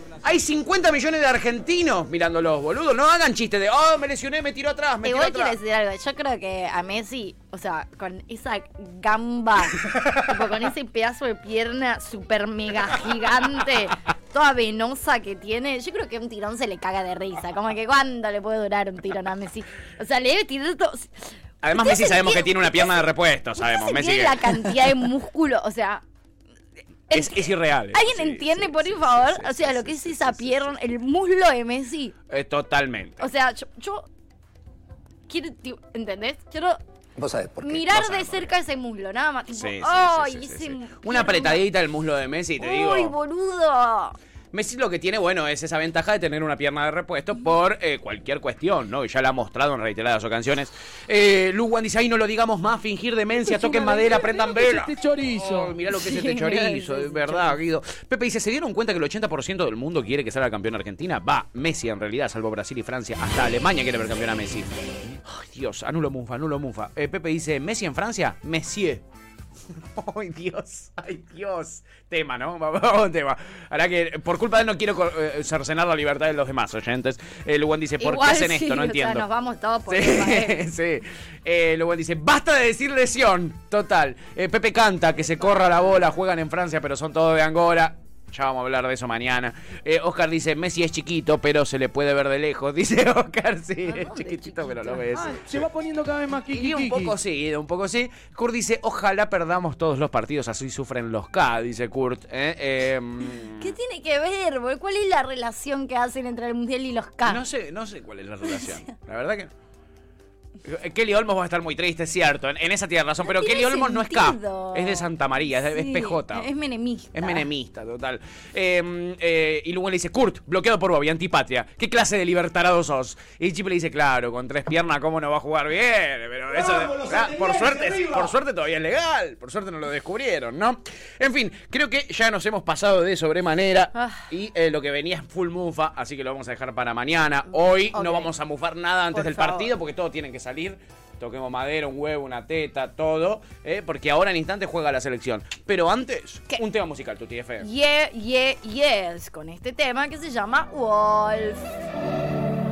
Hay 50 millones de argentinos mirándolos, boludo. No hagan chistes de, oh, me lesioné, me tiró atrás, me tiró Igual quiero atrás. decir algo. Yo creo que a Messi, o sea, con esa gamba, tipo, con ese pedazo de pierna super mega gigante, toda venosa que tiene, yo creo que un tirón se le caga de risa. Como que cuándo le puede durar un tirón a Messi. O sea, le debe tirar todo. Además, ¿Ustedes Messi sabemos que entienden- tiene una pierna de repuesto, sabemos. ¿ustedes Messi entienden que- la cantidad de músculo, o sea, es, es irreal. ¿alguien entiende, por favor? o sea, lo que es esa pierna, el muslo de Messi. Eh, totalmente. O sea, yo, yo quiero, tipo, ¿entendés? Quiero Vos sabés mirar de cerca ese muslo, nada más. Tipo, Sí, sí, sí, ¡ay! sí, sí, ese pierna! Una apretadita del muslo de Messi, te digo. ¡Uy, boludo! Messi lo que tiene, bueno, es esa ventaja de tener una pierna de repuesto por eh, cualquier cuestión, ¿no? Y ya la ha mostrado en reiteradas ocasiones. Eh, Luwan dice, ahí no lo digamos más, fingir demencia, Es una toquen madera, verga, prendan mirá lo que vela. es este chorizo. Ay, mirá lo que es Sí, este mirá lo que es chorizo, es este verdad, Guido. Pepe dice, ¿se dieron cuenta que el 80% del mundo quiere que salga campeón Argentina? Va, Messi en realidad, salvo Brasil y Francia, hasta Alemania quiere ver campeón a Messi. Ay, Dios, anulo mufa, anulo mufa. Eh, Pepe dice, ¿Messi en Francia? Messier. Ay, Dios, ay, Dios. Tema, ¿no? Vamos a un tema. Ahora que por culpa de él no quiero co- eh, cercenar la libertad de los demás oyentes. Eh, Luwan dice, ¿por Igual qué hacen sí, esto? No o Sea, entiendo. nos vamos todos por culpa de Sí, él. sí. Eh, Luwan dice, basta de decir lesión. Total. Eh, Pepe canta, que se corra la bola, juegan en Francia, pero son todos de Angola. Ya vamos a hablar de eso mañana. Eh, Oscar dice, Messi es chiquito, pero se le puede ver de lejos. Dice Oscar, sí, es chiquitito, pero lo ves. Ah, se va poniendo cada vez más kiki. Y un poco sí, un poco sí. Kurt dice, ojalá perdamos todos los partidos, así sufren los K, dice Kurt. Eh, eh, mm, ¿Qué tiene que ver, boludo? ¿Cuál es la relación que hacen entre el Mundial y los K? no sé, no sé cuál es la relación. La verdad que... eh, Kelly Olmos va a estar muy triste, es cierto. En, en esa tiene razón, pero tiene Kelly Olmos no sentido. es K. Es de Santa María, es, de- es Sí, PJ. Es menemista. Es menemista, total. Eh, eh, y luego le dice, Kurt, bloqueado por Bobby, antipatria. ¿Qué clase de libertarado sos? Y Chip le dice, claro, con tres piernas, ¿cómo no va a jugar bien? Pero eso, Vamos, los ah, por, alemanes, suerte, arriba. por suerte todavía es legal. Por suerte no lo descubrieron, ¿no? En fin, creo que ya nos hemos pasado de sobremanera. Ah. Y eh, lo que venía es full mufa, así que lo vamos a dejar para mañana. Hoy no vamos a mufar nada antes Por del favor. partido porque todos tienen que salir. Toquemos madera, un huevo, una teta, todo. eh, porque ahora en instante juega la selección. Pero antes, un tema musical, tu TF. Yeah, yeah, yes, con este tema que se llama Wolf.